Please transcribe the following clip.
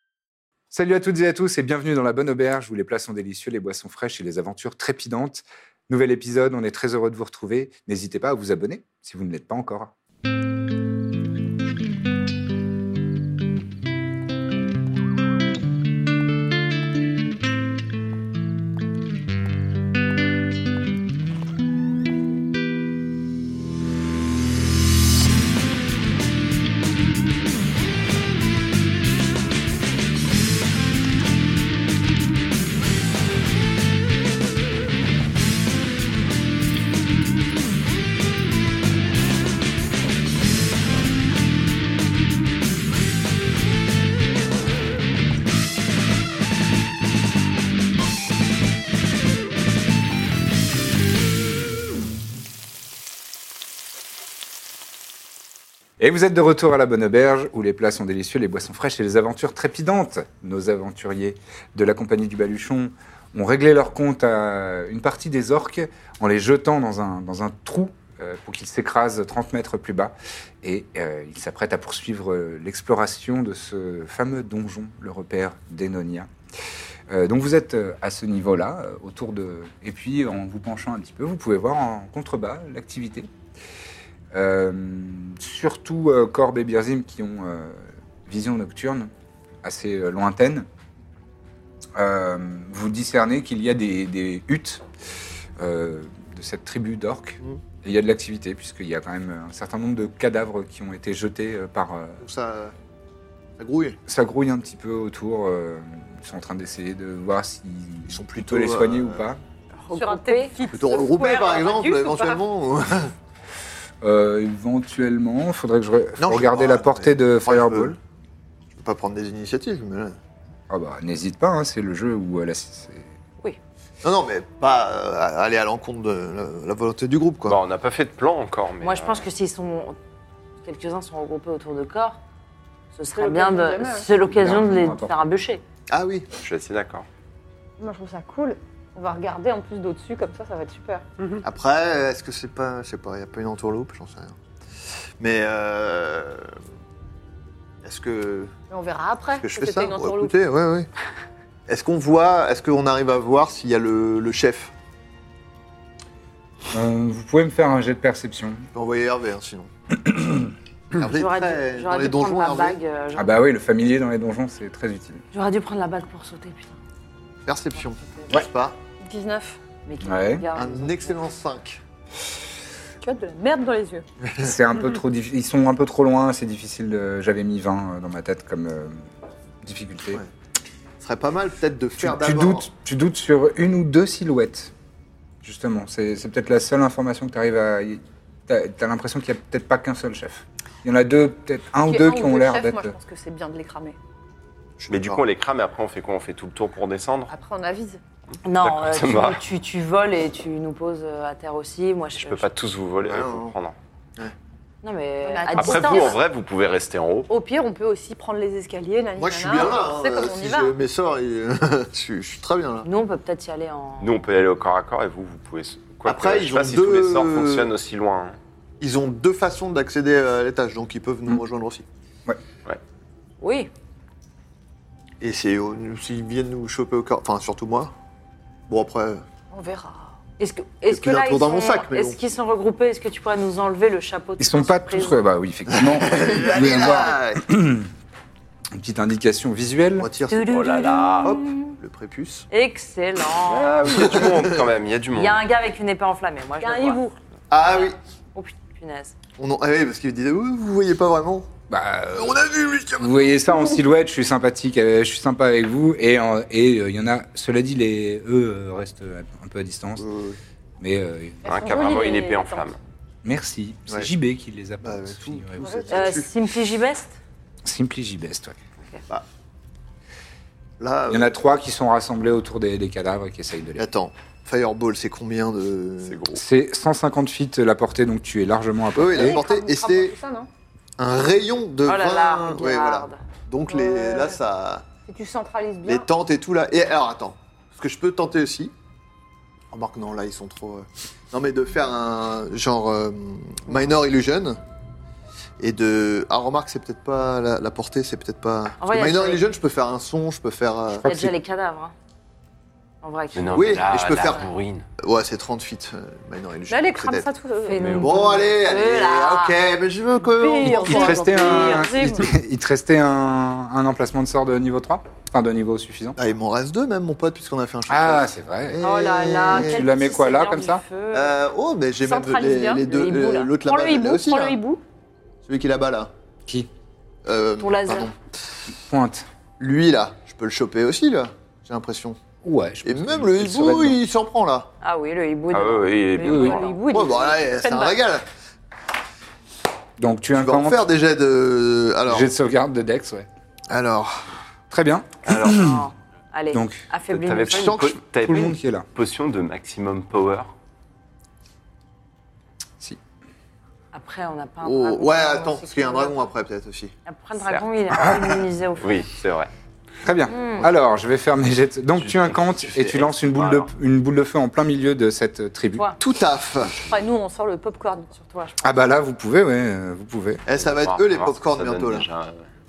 Salut à toutes et à tous et bienvenue dans la bonne auberge où les plats sont délicieux, les boissons fraîches et les aventures trépidantes. Nouvel épisode, on est très heureux de vous retrouver. N'hésitez pas à vous abonner si vous ne l'êtes pas encore. Et vous êtes de retour à la bonne auberge où les plats sont délicieux, les boissons fraîches et les aventures trépidantes. Nos aventuriers de la compagnie du Baluchon ont réglé leur compte à une partie des orques en les jetant dans un, dans un trou euh, pour qu'ils s'écrasent 30 mètres plus bas. Et euh, ils s'apprêtent à poursuivre euh, l'exploration de ce fameux donjon, le repère d'Enonia. Euh, donc vous êtes euh, à ce niveau-là, euh, autour de... Et puis en vous penchant un petit peu, vous pouvez voir en contrebas l'activité euh, surtout euh, Corbe et Birzim qui ont euh, vision nocturne assez euh, lointaine, euh, vous discernez qu'il y a des, des huttes euh, de cette tribu d'orques. Mmh. Et il y a de l'activité, puisqu'il y a quand même euh, un certain nombre de cadavres qui ont été jetés euh, par, euh, Donc ça, ça grouille. ça grouille un petit peu autour. euh, ils sont en train d'essayer de voir s'ils sont plutôt plutôt, les soigner euh, ou pas. Sur un tête fit. Plutôt regroupé par exemple, éventuellement. ou- Euh, éventuellement, faudrait que je re- faut je- regarder la ah, portée mais- de Enfin, je peux- Fireball. Je peux pas prendre des initiatives. Mais... là- Ah bah n'hésite pas, hein, c'est le jeu où euh, la- c'est- Non, non, mais pas euh, aller à l'encontre de la, la volonté du groupe, quoi. Bah, on n'a pas fait de plan encore, mais. Moi, je euh, pense que s'ils sont. Quelques-uns sont regroupés autour de corps, ce serait bien de. l'occasion de les C'est l'occasion de les D'accord. faire un bûcher. Ah oui. Je suis assez d'accord. Moi, je trouve ça cool. On va regarder en plus d'au-dessus, comme ça, ça va être super. Après, est-ce que c'est pas, je sais pas, y a pas une entourloupe, j'en sais rien. Mais euh, est-ce que, Mais on verra après. est-ce que je si fais c'était ça une pour entourloupe. écouter Ouais, ouais. Est-ce qu'on voit, est-ce qu'on arrive à voir s'il y a le, le chef Euh, vous pouvez me faire un jet de perception. Je peux envoyer Hervé, hein, sinon. Hervé, est J'aurais très- dans dû, j'aurais les dû prendre donjons, la Hervé. bague. euh, j'aurais- Ah bah oui, le familier dans les donjons, c'est très utile. J'aurais dû prendre la bague pour sauter, putain. Perception. Ouais. Pas. 19. Mais qui Ouais. regarde, Un excellent 5. Tu as de la merde dans les yeux. C'est un peu trop diffi- Ils sont un peu trop loin, c'est difficile. de- J'avais mis 20 euh, dans ma tête comme euh, difficulté. Ouais. Ce serait pas mal peut-être de Tu, faire tu d'abord. doutes, tu doutes sur une ou deux silhouettes, justement. C'est c'est peut-être la seule information que tu arrives à. T'as as, l'impression qu'il n'y a peut-être pas qu'un seul chef. Il y en a deux, peut-être un ou Qu'il y ait deux qui ont l'air chefs, Moi, je d'être. euh, pense que c'est bien de les cramer. Je suis Mais du d'accord. coup, on les crame et après, on fait quoi On fait tout le tour pour descendre Après, on avise. Non, D'accord, euh, ça me va. tu, tu, tu voles et tu nous poses euh, à terre aussi. Moi, je, Je peux pas tous vous voler, Ouais, vous non. prendre. Non, mais Non, mais à attends. Après, distance. vous, en vrai, vous pouvez rester en haut. Au pire, on peut aussi prendre les escaliers. nani, Moi, je suis nana, bien là. On sait hein, comment on y si va. je mes sorts, et- je, suis- je suis très bien là. Nous, on peut peut-être y aller en. Nous, on peut y aller au corps à corps et vous, vous pouvez. se- Quoi Après, que, je ils sais pas ont si deux- tous les sorts fonctionnent aussi loin. hein. Ils ont deux façons d'accéder euh, à l'étage, donc ils peuvent nous Mm. rejoindre aussi. Oui. Et c'est au- s'ils viennent nous choper au corps, enfin surtout moi. Bon après, On verra. Est-ce que, est-ce puis que un là, tour ils dans mon sont, sac, mais est-ce bon. qu'ils sont regroupés Est-ce que tu pourrais nous enlever le chapeau de Ils sont pas tous. surprise ouais, Bah oui, effectivement. Il doit y avoir Ah, une petite indication visuelle. on retire Toulou. Oh là là hop le prépuce. Excellent. Ah oui, il y a du monde quand même, il y a du Il monde. y a un gars avec une épée enflammée. Moi, je Il y a le un vois. hibou. Ah oui, Oh putain, punaise. on en- ah oui parce qu'ils disaient oui, vous voyez pas vraiment. Bah, euh, On a vu lui. Vous voyez ça en silhouette, je suis sympathique, euh, je suis sympa avec vous, et euh, et, euh, il y en a, cela dit, les, eux euh, restent euh, un peu à distance, mais euh, Un Est-ce qui a qu'on vraiment relit Ah, une les épée en tentes flamme. merci, c'est Ouais. JB qui les apporte, Bah, ouais, tout- figurez-vous. tout, c'est- Euh, Simply Gibest Simply J-Best, ouais. Là, Il y en a trois qui sont rassemblés autour des, des cadavres et qui essayent de euh, les. attends, Fireball, c'est combien de. C'est gros. C'est 150 feet euh, la portée, donc tu es largement à Oui, portée. oui, il avait porté. Et c'était C'est ça, non un rayon de. Oh là là, 20 regarde. Ouais, voilà. Donc les, Ouais. là, ça. Si tu centralises bien. Les tentes et tout là. Et alors attends, ce que je peux tenter aussi. Remarque non là ils sont trop. euh, Non mais de faire un genre euh, minor illusion et de. Ah remarque c'est peut-être pas la, la portée c'est peut-être pas. Parce En que vrai, minor c'est- illusion je peux faire un son je peux faire. euh, Il y crois a que déjà c'est- les cadavres. hein. En vrai. Mais non, Oui, mais là, mais je peux la faire- bourrine. Ouais c'est 30 feet euh, minor illusion. Là, les c'est crame dead. ça tout. euh, Fais-nous. Mais Bon allez allez Voilà. ok mais je veux que. Pire, Il te restait, un, Pire, il te- il te restait un, un emplacement de sort de niveau 3 Enfin, de niveau suffisant Ah il m'en reste deux même mon pote puisqu'on a fait un Eh, choc. Ah, c'est vrai. Oh là là. Tu quel la mets petit quoi, là, seigneur comme du ça feu. Euh, oh mais j'ai même Centralise les, bien. les deux Le hibou, là. euh, l'autre Prends là-bas le hibou, là aussi prends là. le hibou. celui qui est là-bas là. Qui Euh, Ton laser. pardon. Pointe. Lui là, je peux le choper aussi là, j'ai l'impression. Ouais, je Et pense même qu'il- le il serait hibou, dedans. il s'en prend là. Ah oui, le hibou. Ah oui, Le oui, bien hibou, voilà. le hibou, il Bon, est- bah, il là, est c'est plein un de régal. Donc tu Tu vas en incantes. faire des jets de. Alors, J'ai de sauvegarde de Dex, ouais. alors, Très bien. Alors, balles. Non. Oh, Allez, Donc, affaiblis-nous. t'avais pas sens une, que po- t'avais Tout pas le une monde qui est là. potion de maximum power Après, on n'a pas un oh, dragon. ouais, on attends, sait parce qu'il y a un que- dragon après peut-être aussi. Après le dragon, il est immunisé au feu. Oui, c'est vrai. Très bien. Hmm. Alors, je vais faire mes jets. de- Donc, Tu- tu incantes tu et fais tu lances une boule, de, extra, une boule de feu en plein milieu de cette euh, tribu. Toi. Tout à fait. Après, nous, on sort le popcorn sur toi. je pense. Ah bah là, vous pouvez, ouais, euh, vous pouvez. Eh, ça va On être va eux les voir ce que popcorn ça donne bientôt là. déjà.